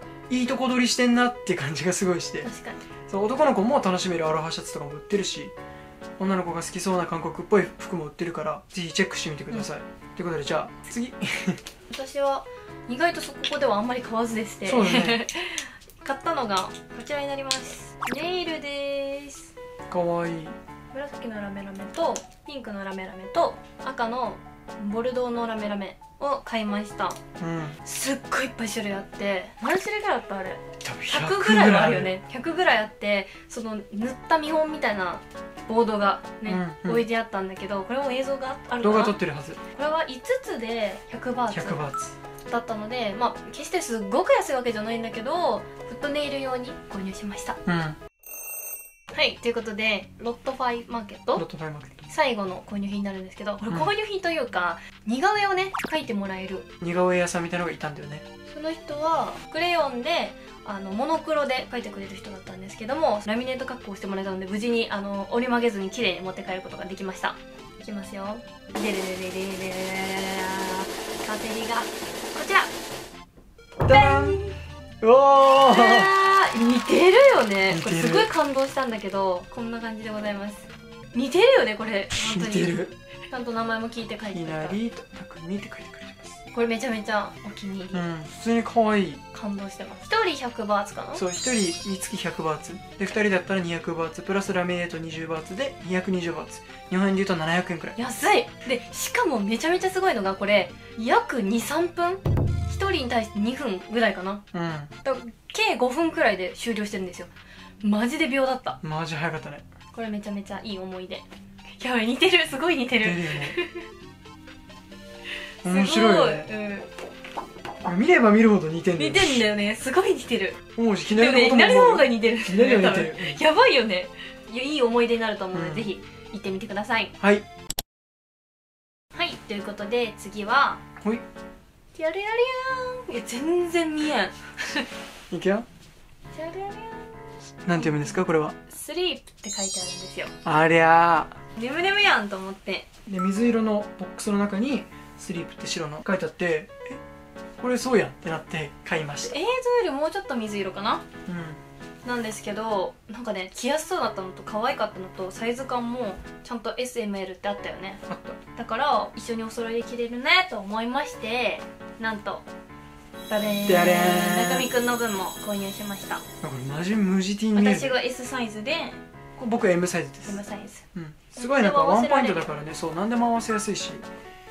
いいとこ取りしてんなって感じがすごいして。確かに。そう男の子も楽しめるアロハシャツとかも売ってるし女の子が好きそうな韓国っぽい服も売ってるからぜひチェックしてみてください、ということでじゃあ次。私は意外とそこではあんまり買わずでしてね。買ったのがこちらになります。ネイルです。かわいい。紫のラメラメとピンクのラメラメと赤のボルドーのラメラメを買いました。うん。すっごいいっぱい種類あって何種類ぐらいあったあれ。多分100ぐらいはあるよね。100ぐらいあってその塗った見本みたいなボードがね、うんうん。置いてあったんだけどこれも映像があるか動画撮ってるはず。れは5つで100バーツ100バーツ。だったのでまあ決してすっごく安いわけじゃないんだけどフットネイル用に購入しました。うん。はいということでロットファイマーケット。ロットファイマーケット最後の購入品になるんですけどこれうん購入品というか、似顔絵をね描いてもらえる。似顔絵屋さんみたいなのがいたんだよね。その人はクレヨンであのモノクロで描いてくれる人だったんですけどもラミネート加工してもらえたので無事にあの折り曲げずに綺麗に持って帰ることができました。いきますよ。でれれれれれれれれカテリがこちらダンうおー似てるよねこれすごい感動したんだけどこんな感じでございます似てるよねこれ。似てる。ちゃんと名前も聞いて書いていくれた。なりとたくみって書いてくれてますこれめちゃめちゃお気に入り、うん普通に可愛い。感動してます。1人100バーツかな？そう1人につき100バーツ。で2人だったら200バーツ。プラスラメネート20バーツで220バーツ。日本円で言うと700円くらい。安い。でしかもめちゃめちゃすごいのがこれ約23分？1人に対して2分ぐらいかな？うん。だ計5分くらいで終了してるんですよ。マジで秒だった。マジ早かったねこれめちゃめちゃいい思い出。やばい似てる。すごい似てる。ね。面白いよね。すごい。うん。見れば見るほど似てんだよ似てんだよね。すごい似てる。もね左のことも。左の方が似てる左の方が似てる。やばいよね。いやいい思い出になると思うので、うん。ぜひ行ってみてください。はい。はい。ということで次はほい。ティャルヤリアンいや全然見えん。いくよ。ティャルヤリアンなんて読むんですか？これは。スリープって書いてあるんですよ。ありゃ眠々やんと思って。ーで水色のボックスの中にスリープって白の書いてあってえこれそうやんってなって買いました。映像よりもうちょっと水色かな？うん。なんですけどなんかね着やすそうだったのと可愛かったのとサイズ感もちゃんと SML ってあったよね。あった。だから一緒にお揃いで着れるねと思いましてなんとダレーンダレーン中見くんの分も購入しました。マジ無地 T に私が S サイズで僕 M サイズです。M サイズ。うん、すごいなんかワンポイントだからね。そう何でも合わせやすいし。